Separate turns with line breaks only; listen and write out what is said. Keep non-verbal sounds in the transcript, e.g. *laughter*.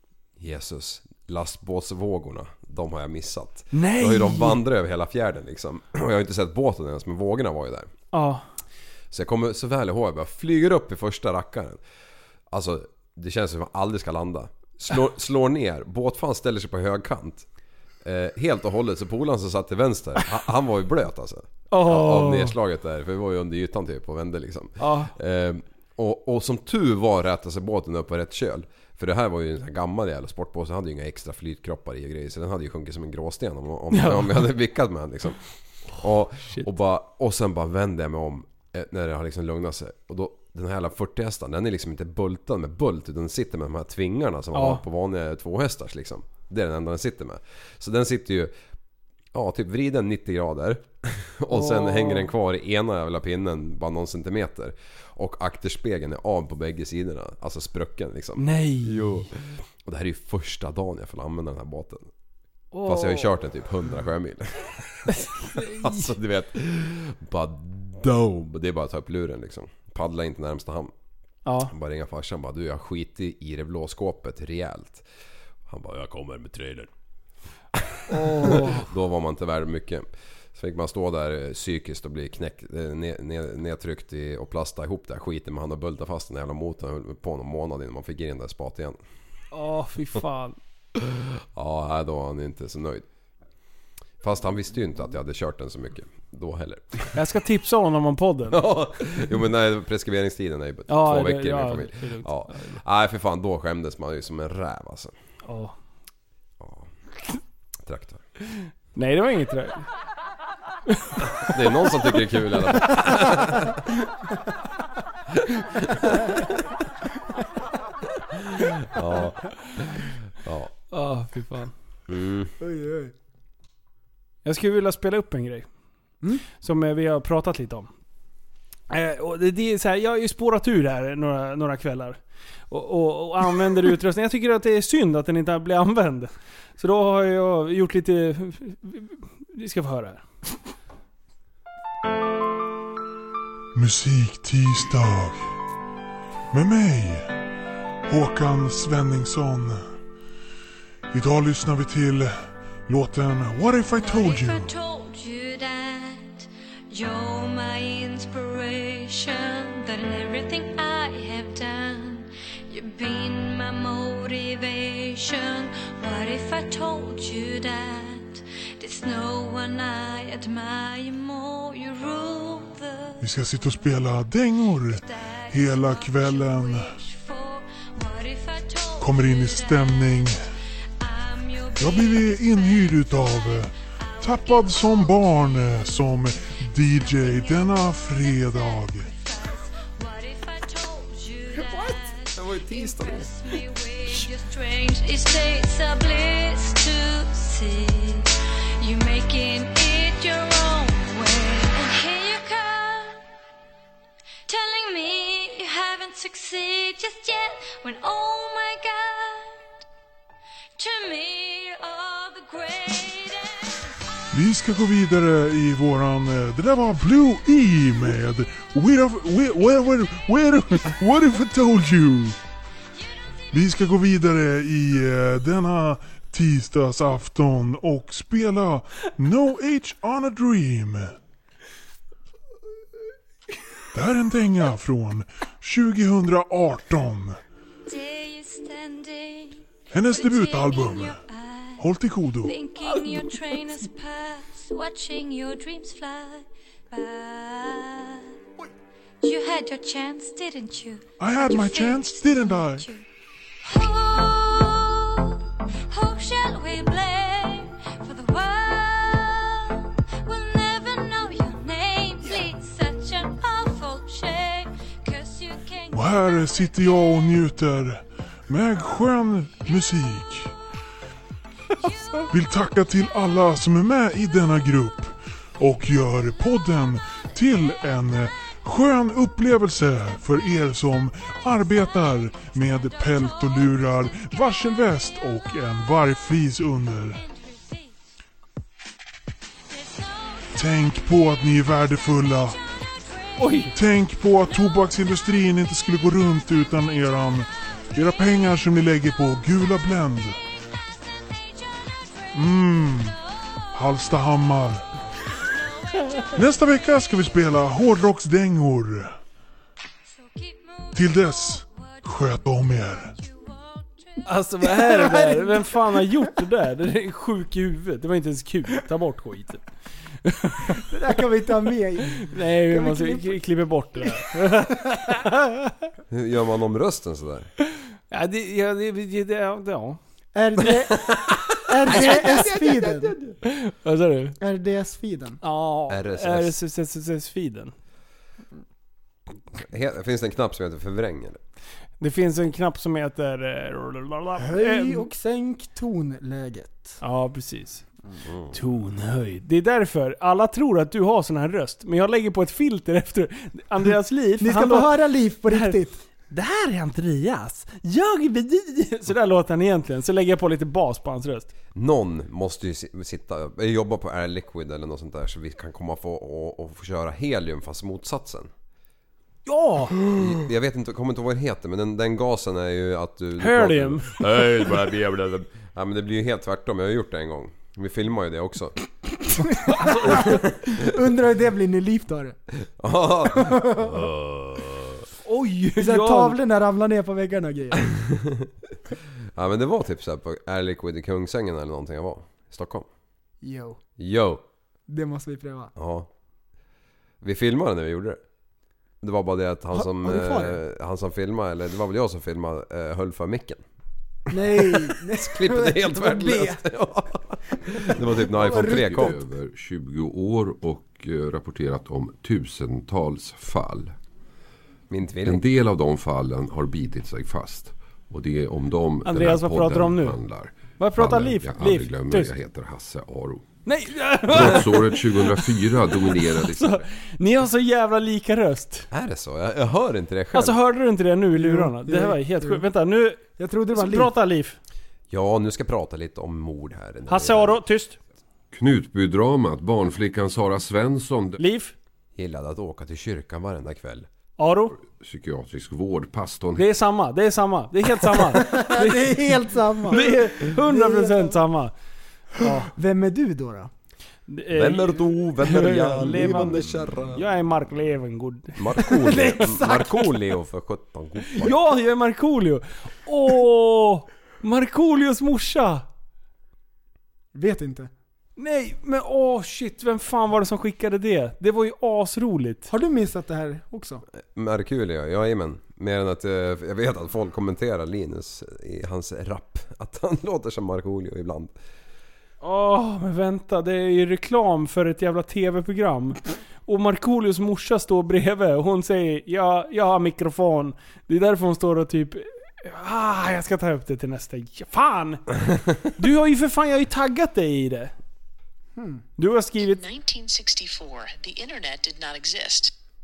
Jesus, lastbåtsvågorna, de har jag missat.
Nej!
Då har ju de vandrat över hela fjärden liksom. *clears throat* Och jag har ju inte sett båten ens men vågorna var ju där.
Ja.
Så jag kommer så väl ihåg, jag bara flyger upp i första rackaren. Alltså, det känns som att jag aldrig ska landa. Slår, slår ner, båtfan ställer sig på högkant. Eh, helt och hållet, så polaren som satt till vänster, han, han var ju blöt alltså.
Åh.
Av nedslaget där, för vi var ju under ytan typ och vände liksom.
Ja.
Eh, och, och som tur var rätade sig båten upp på rätt köl. För det här var ju en sån här gammal jävla sportbåt, den hade ju inga extra flytkroppar i och grejer. Så den hade ju sjunkit som en gråsten om, om,
Ja.
om jag hade vickat med den liksom. Och, och, bara, och sen bara vände jag mig om eh, när det har liksom lugnat sig. Och då, den här jävla 40 hästen den är liksom inte bultad med bult utan den sitter med de här tvingarna som man
Ja.
har på vanliga tvåhästars liksom. Det är den enda den sitter med. Så den sitter ju, ja typ vriden 90 grader. *laughs* Och sen
Åh.
hänger den kvar i ena jävla pinnen bara någon centimeter. Och akterspegeln är av på bägge sidorna. Alltså sprucken liksom.
Nej.
Jo. Och det här är ju första dagen jag får använda den här båten. Fast jag har ju kört den typ 100
*laughs*
sjömil. alltså du vet. Bara dome. Det är bara att ta upp luren liksom. Paddla inte närmsta hamn.
Ja.
Bara ringa farsan bara du jag skiter i det blå skåpet rejält. Han bara jag kommer med trailern.
Åh.
Då var man inte värd mycket. Så fick man stå där eh, psykiskt och bli knäckt, eh, ne- ne- nedtryckt i, och plasta ihop den här skiten med hand och bulta fast den jävla motorn. Höll på någon månad innan man fick in den där spat igen.
Åh, fy fan.
Ja, nej, då var han inte så nöjd. Fast han visste ju inte att jag hade kört den så mycket då heller.
Jag ska tipsa honom om podden.
Ja, *laughs* jo men nej, preskriberingstiden är ju bara
Ja,
två
det-
veckor i
ja,
min familj.
det är lugnt.
Ja. Nej för fan, då skämdes man ju som en räv alltså.
Ja.
Traktor.
Nej, det var inget trög.
Det är någon som tycker det är kul i
*laughs*
alla fall. Ja. Ja.
Ja, Ah, fy fan.
Mm.
Oj, oj.
Jag skulle vilja spela upp en grej. Som eh, vi har pratat lite om. Eh, och det, det är så här, jag har ju spårat ur här några, några kvällar. Och, och, och använder utrustning. Jag tycker att det är synd att den inte blir använd. Så då har jag gjort lite... Vi ska få höra här.
Musiktisdag. Med mig, Håkan Svenningsson. Idag lyssnar vi till låten What If I Told You.
If I told you that you're my inspiration, that in everything I have done, you've been my motivation. What if I told you that there's no one I admire more? You rule the
Vi ska sitta och spela dängor hela kvällen. Kommer in i stämning. Jag har blivit inhyrd utav eh, Tappad som barn eh, som DJ denna fredag.
Det var ju tisdag
You're strange, it states a bliss to see. You're making it your own way. And here you come, telling can't succeed just yet when oh my god to me all the greatest
Vi ska gå vidare i våran... eh, Det där var Blue E med Where have... Where... Where... Where... where what if I told you? Vi ska gå vidare i eh, denna tisdagsafton och spela No Age on a Dream. Det här är en dänga från 2018.
day you're standing
Hennes debutalbum. Håll till godo.
Thinking your train has passed, watching your dreams fly by. You had your chance, didn't you?
I had my chance, didn't I?
Who shall we blame for the world? We'll never know your name. It's such an awful shame. Cause you can
Och här sitter jag och njuter med skön musik. Vill tacka till alla som är med i denna grupp och gör podden till en eh, skön upplevelse för er som arbetar med pält och lurar, varselväst och en vargflis under. Tänk på att ni är värdefulla. Tänk på att tobaksindustrin inte skulle gå runt utan eran, era pengar som ni lägger på Gula Blend. Mm, Hallstahammar. Nästa vecka ska vi spela hårdrocksdängor. Till dess, sköt om er.
Alltså vad är det där? Vem fan har gjort det där? Det är sjuk i huvudet. Det var inte ens kul. Ta bort skiten.
Det där kan vi inte ha med i.
Nej, vi
Kan vi
måste klippa?
klippa? *laughs*
bort det där.
Hur gör man om rösten sådär?
ja, det, ja, det, det, det, ja.
RD,
*laughs*
RDS-feeden.
Vad sa du?
RDS-feeden.
Ja,
RSS.
RSS-feeden.
He- Finns det en knapp som heter förvräng eller?
Det finns en knapp som heter... eh,
Höj och sänk tonläget.
Ja, precis. Tonhöjd. Det är därför alla tror att du har sån här röst, men jag lägger på ett filter efter Andreas liv.
Ni ska
han
få
lå-
höra Liv på
Det här-
riktigt.
Det här är Andreas. Jag är bedi- Så där låter han *laughs* egentligen. Så lägger jag på lite bas på hans röst.
Någon måste ju si- sitta, eh, jobba på Air Liquid eller något sånt där så vi kan komma få, och, och få köra helium fast motsatsen.
Ja!
Jag vet inte, kommer inte ihåg vad det heter men den, den gasen är ju att du... du
Helium.
pratar- Nej, det bara blir- blir- blir. Ja men det blir ju helt tvärtom, jag har gjort det en gång. Vi filmar ju det
*laughs*
också.
*laughs* Undrar hur det blir när Liv tar det.
Ja.
*laughs* Oj!
Så här, tavlorna ramlar ner på väggarna och grejer.
ja men det var typ såhär på Air Liquid i Kungsängen eller någonting jag var. I Stockholm.
Jo,
Yo!
det måste vi pröva. *laughs*
Ja. Vi filmade när vi gjorde det. Det var bara det att han
Har-
som,
har du kvar
eh, han som filmade, eller det var väl jag som filmade, eh, höll för micken. *laughs*
Nej, nej.
Klippet är helt
Vad det?
värdelöst. Ja.
Det var typ när
iPhone 3 kom.
Över 20 år och eh, rapporterat om tusentals fall.
Min
en del av de fallen har bitit sig fast. Och det är om dem den
Andreas,
här
vad pratar du om
podden
nu?
Handlar.
Vad pratar
Mannen
Liv?
Jag
Liv,
aldrig glömmer,
tyst.
jag heter Hasse Aro.
Nej!
Brottsåret 2004 dominerades...
Så, ni har så jävla lika röst.
Är det så? Jag, jag hör inte det själv.
Alltså hörde du inte det nu i lurarna?
Jo,
Det här
jo,
var helt
jo.
sjukt. Vänta nu...
Jag trodde
det var Liv.
Prata Liv.
Ja, nu ska jag prata lite om mord här.
Hasse Aro, tyst.
Knutbydramat, barnflickan Sara Svensson...
Liv?
Gillade att åka till kyrkan varenda kväll.
Aro?
Psykiatrisk vård, pastorn...
Det är samma, det är samma. Det är helt samma.
*laughs* Det är helt samma.
Det är 100% samma. Ja.
Vem är du då? då?
Vem är
du?
Vem är *laughs* jag? Levande
kärra.
Jag är Mark Levengood. *laughs*
Markoolio.
Exakt.
Markoolio för 17 gubbar.
*laughs* Ja, jag är Markoolio! Åh! Markoolios morsa!
Vet inte.
Nej, men åh shit. Vem fan var det som skickade det? Det var ju asroligt.
Har du missat det här också?
Merkulio, jajamän. Mer än att eh, jag vet att folk kommenterar Linus i hans rap. Att han *laughs* låter som Markoolio ibland.
Åh, men vänta. Det är ju reklam för ett jävla tv-program. Och Markoolios morsa står bredvid och hon säger ja, jag har mikrofon. Det är därför hon står och typ Ah, jag ska ta upp det till nästa... Ja, Fan! Du har ju för fan, jag har ju taggat dig i det. Du har
*laughs*
skrivit
1964, the internet did not exist.